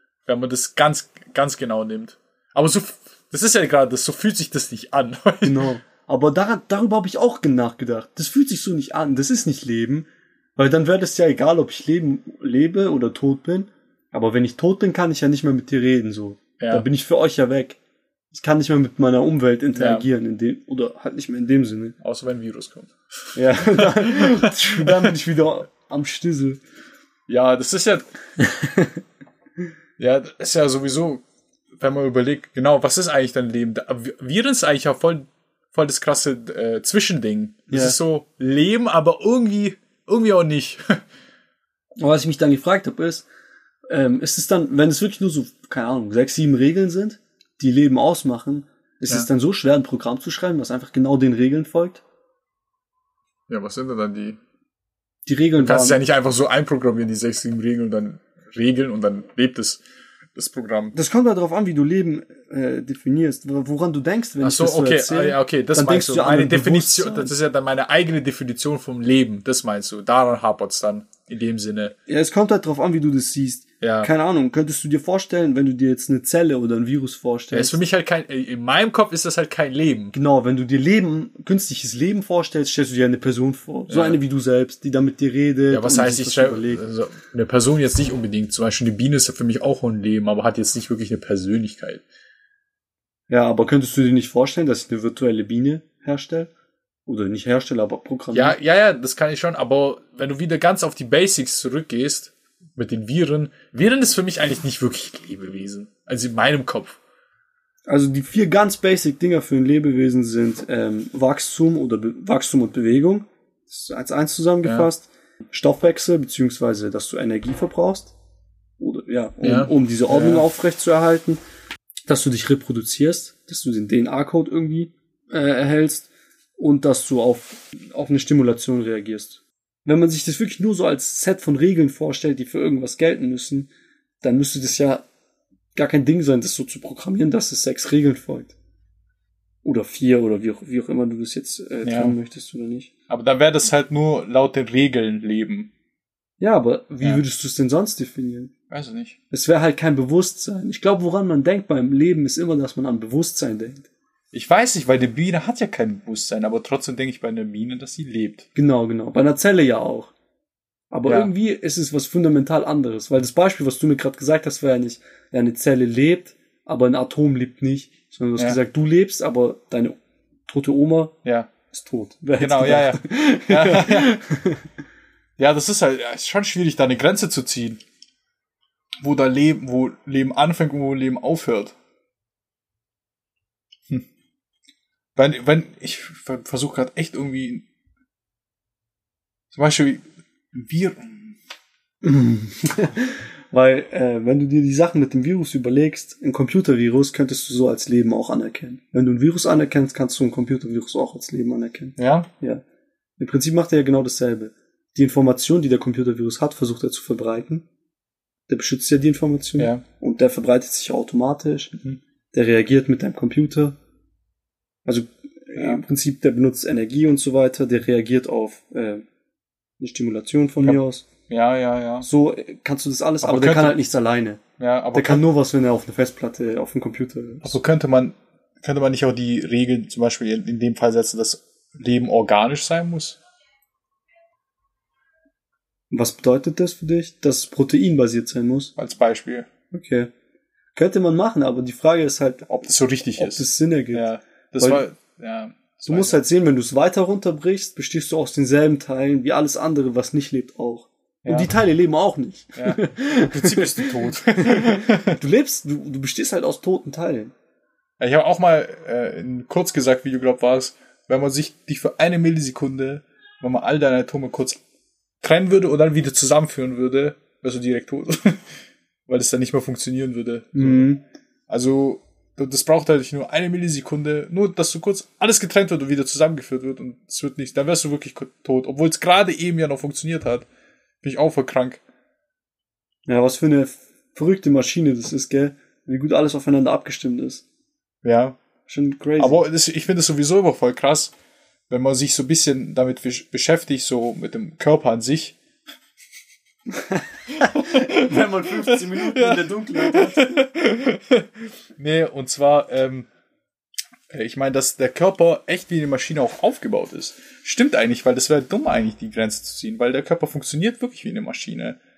Wenn man das ganz, ganz genau nimmt. Aber so, das ist ja gerade das, so fühlt sich das nicht an. Genau. Aber dar darüber habe ich auch nachgedacht. Das fühlt sich so nicht an. Das ist nicht Leben. Weil dann wäre das ja egal, ob ich leben, lebe oder tot bin. Aber wenn ich tot bin, kann ich ja nicht mehr mit dir reden, so. Ja. Da bin ich für euch ja weg. Ich kann nicht mehr mit meiner Umwelt interagieren, in dem, oder halt nicht mehr in dem Sinne. Außer wenn ein Virus kommt. Ja, dann, dann bin ich wieder am Stissel. Ja, das ist ja. ja, das ist ja sowieso, wenn man überlegt, genau, was ist eigentlich dein Leben? Viren ist eigentlich auch voll, voll das krasse äh, Zwischending. Das Ja. ist so Leben, aber irgendwie, irgendwie auch nicht. Aber was ich mich dann gefragt habe, ist, ähm, ist es dann, wenn es wirklich nur so, keine Ahnung, sechs, sieben Regeln sind, die Leben ausmachen, ist Ja. es dann so schwer, ein Programm zu schreiben, was einfach genau den Regeln folgt? ja, was sind denn dann die? Die Regeln Du kannst es ja nicht einfach so einprogrammieren, die sechs, sieben Regeln und dann Regeln und dann lebt es, das Programm. das kommt halt darauf an, wie du Leben äh, definierst, woran du denkst, wenn Ach ich so, das so okay, erzähle. ah, ja, okay, das dann meinst denkst du. du an Meine ein Definition, das ist ja dann meine eigene Definition vom Leben, das meinst du. Daran hapert's dann, in dem Sinne. Ja, es kommt halt drauf an, wie du das siehst. Ja. Keine Ahnung, könntest du dir vorstellen, wenn du dir jetzt eine Zelle oder ein Virus Ja, ist vorstellst? für mich halt kein, in meinem Kopf ist das halt kein Leben. Genau, wenn du dir Leben, künstliches Leben vorstellst, stellst du dir eine Person vor. So Ja. eine wie du selbst, die da mit dir redet. Ja, was heißt, ich stelle also eine Person jetzt nicht unbedingt. Zum Beispiel eine Biene ist ja für mich auch ein Leben, aber hat jetzt nicht wirklich eine Persönlichkeit. Ja, aber könntest du dir nicht vorstellen, dass ich eine virtuelle Biene herstelle? Oder nicht herstelle, aber programmiere? Ja, ja, ja, das kann ich schon, aber wenn du wieder ganz auf die Basics zurückgehst, mit den Viren, Viren ist für mich eigentlich nicht wirklich Lebewesen. Also in meinem Kopf. Also die vier ganz basic Dinger für ein Lebewesen sind ähm, Wachstum oder Be Wachstum und Bewegung. Das ist als eins zusammengefasst. Stoffwechsel, beziehungsweise, dass du Energie verbrauchst. Oder, ja, um, Ja. um diese Ordnung Ja. aufrechtzuerhalten. Dass du dich reproduzierst, dass du den DNA-Code irgendwie äh, erhältst und dass du auf, auf eine Stimulation reagierst. Wenn man sich das wirklich nur so als Set von Regeln vorstellt, die für irgendwas gelten müssen, dann müsste das ja gar kein Ding sein, das so zu programmieren, dass es sechs Regeln folgt. Oder vier oder wie auch, wie auch immer du das jetzt äh, Ja. trennen möchtest oder nicht. Aber dann wäre das halt nur laut den Regeln leben. Ja, aber wie Ja. würdest du es denn sonst definieren? Weiß ich nicht. Es wäre halt kein Bewusstsein. Ich glaube, woran man denkt beim Leben, ist immer, dass man an Bewusstsein denkt. Ich weiß nicht, weil die Biene hat ja kein Bewusstsein, aber trotzdem denke ich bei einer Biene, dass sie lebt. Genau, genau. Bei einer Zelle ja auch. Aber Ja. irgendwie ist es was fundamental anderes, weil das Beispiel, was du mir gerade gesagt hast, war ja nicht, ja, eine Zelle lebt, aber ein Atom lebt nicht, sondern du hast Ja. gesagt, du lebst, aber deine tote Oma Ja. ist tot. Wer Genau, ja, ja. ja, das ist halt, ist schon schwierig, da eine Grenze zu ziehen. Wo da Leben, wo Leben anfängt und wo Leben aufhört. Wenn, wenn, ich versuche gerade echt irgendwie, zum Beispiel, wir, Weil, äh, wenn du dir die Sachen mit dem Virus überlegst, ein Computervirus könntest du so als Leben auch anerkennen. Wenn du ein Virus anerkennst, kannst du ein Computervirus auch als Leben anerkennen. ja, Ja. Im Prinzip macht er ja genau dasselbe. Die Information, die der Computervirus hat, versucht er zu verbreiten. Der beschützt ja die Information. ja, Und der verbreitet sich automatisch. Mhm. Der reagiert mit deinem Computer. Also Ja. im Prinzip, der benutzt Energie und so weiter. Der reagiert auf äh, eine Stimulation von Ja. mir aus. ja, ja, ja. So äh, kannst du das alles, Aber aber, der könnte- kann halt nichts alleine. Ja, aber Der kann nur was, wenn er auf eine Festplatte, auf dem Computer ist. Also könnte man, könnte man nicht auch die Regeln zum Beispiel in, dem Fall setzen, dass Leben organisch sein muss? Was bedeutet das für dich? Dass es proteinbasiert sein muss? Als Beispiel. Okay. Könnte man machen, aber die Frage ist halt, Ob das so richtig ob ist. das Sinn ergibt. ja, das Weil- war, ja. Du musst halt sehen, wenn du es weiter runterbrichst, bestehst du aus denselben Teilen wie alles andere, was nicht lebt, auch. Ja. Und die Teile leben auch nicht. ja. Im Prinzip bist du tot. Du lebst, du, du bestehst halt aus toten Teilen. Ja, ich habe auch mal äh, in kurz gesagt Video, glaub war es, wenn man sich dich für eine Millisekunde, wenn man all deine Atome kurz trennen würde und dann wieder zusammenführen würde, wärst du direkt tot. Weil es dann nicht mehr funktionieren würde. Mhm. Also, das braucht halt nur eine Millisekunde, nur dass du kurz alles getrennt wird und wieder zusammengeführt wird und es wird nicht, dann wärst du wirklich tot. Obwohl es gerade eben ja noch funktioniert hat. Bin ich auch voll krank. Ja, was für eine verrückte Maschine das ist, gell? Wie gut alles aufeinander abgestimmt ist. Ja. Schon crazy. Aber das, ich finde es sowieso immer voll krass, wenn man sich so ein bisschen damit besch- beschäftigt, so mit dem Körper an sich. wenn man 15 Minuten in der Dunkelheit hat. Nee, und zwar, ähm, äh, ich meine, dass der Körper echt wie eine Maschine auch aufgebaut ist. Stimmt eigentlich, weil das wäre dumm eigentlich, die Grenze zu ziehen, weil der Körper funktioniert wirklich wie eine Maschine.